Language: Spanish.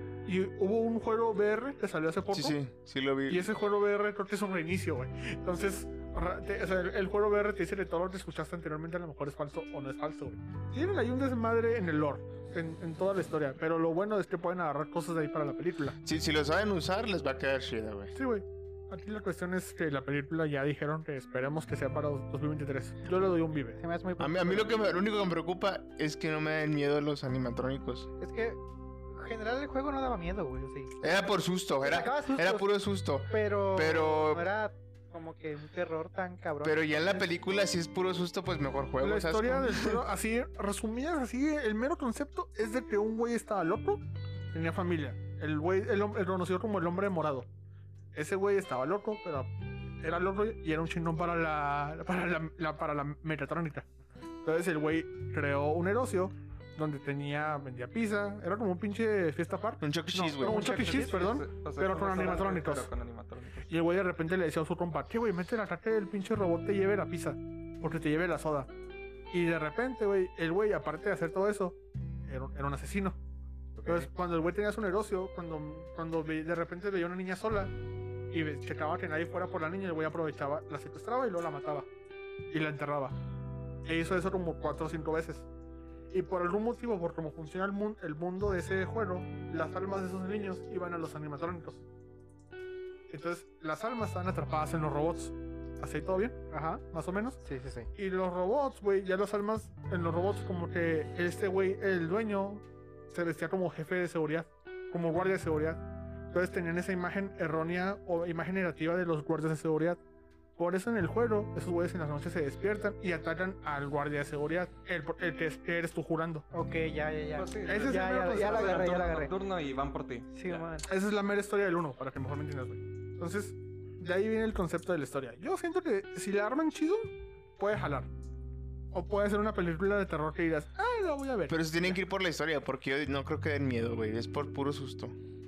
Y hubo un juego VR que salió hace poco. Sí, sí, sí lo Y vi. ese juego VR creo que es un reinicio, güey. Entonces, ra- te- o sea, el, el juego VR te dice que todo lo que escuchaste anteriormente a lo mejor es falso o no es falso, güey. Tienen ahí un desmadre en el lore, en, en toda la historia. Pero lo bueno es que pueden agarrar cosas de ahí para la película. Si, si lo saben usar, les va a quedar chida, güey. Sí, güey. Aquí la cuestión es que la película ya dijeron que esperemos que sea para 2023. Yo le doy un vive. Se me hace muy A mí, a mí lo, que me- lo único que me preocupa es que no me den miedo los animatrónicos. Es que en general el juego no daba miedo, güey, sí. Era por susto, era, Sacaba sustos, era puro susto. pero, pero- no era como que un terror tan cabrón. Pero ya en la película, si es puro susto, pues mejor juego. La ¿sabes historia cómo? del juego, así, resumidas, así, el mero concepto es de que un güey estaba loco, tenía familia. El güey, el, hom- el conocido como el hombre morado. Ese güey estaba loco, pero era loco y era un chingón para la, para la, la- para la metatrónica. Entonces el güey creó un negocio donde tenía, vendía pizza, era como un pinche fiesta party. Un Chuck E. No, Cheese, güey. no, un Chuck E. Cheese, Pues, perdón. O sea, pero como con esa- animatrónicos. pero con animatrónicos. Y el güey de repente le decía a su compa, que güey, mete la caja que el pinche robot te lleve la pizza, porque te lleve la soda. Y de repente, güey, el güey, aparte de hacer todo eso, era, un- era un asesino. Entonces, cuando el güey tenía su negocio, cuando, cuando ve- de repente veía una niña sola y ve- checaba que nadie fuera por la niña, el güey aprovechaba, la secuestraba y luego la mataba y la enterraba. E hizo eso como cuatro o cinco veces. Y por algún motivo, por cómo funciona el, mun- el mundo de ese juego, las almas de esos niños iban a los animatrónicos. Entonces, las almas están atrapadas en los robots. ¿Así todo bien? Ajá. Más o menos. Sí, sí, sí. Y los robots, güey, ya las almas en los robots, como que este güey, el dueño, se vestía como jefe de seguridad, como guardia de seguridad. Entonces tenían esa imagen errónea o imagen negativa de los guardias de seguridad. Por eso en el juego, esos güeyes en las noches se despiertan y atacan al guardia de seguridad, el, por- el que es- que eres tú jurando. Ok, ya, ya, ya. Pues sí, Ese es ya, el mero ya, ya la concepto. agarré, ya la agarré. Turno y van por ti. Sí, Ya. man. Esa es la mera historia del uno, para que mejor me entiendas, güey. Entonces, de ahí viene el concepto de la historia. Yo siento que si la arman chido, puede jalar. O puede ser una película de terror que digas, ah, la voy a ver. Pero se tienen que ir por la historia, porque yo no creo que den miedo, güey. Es por puro susto.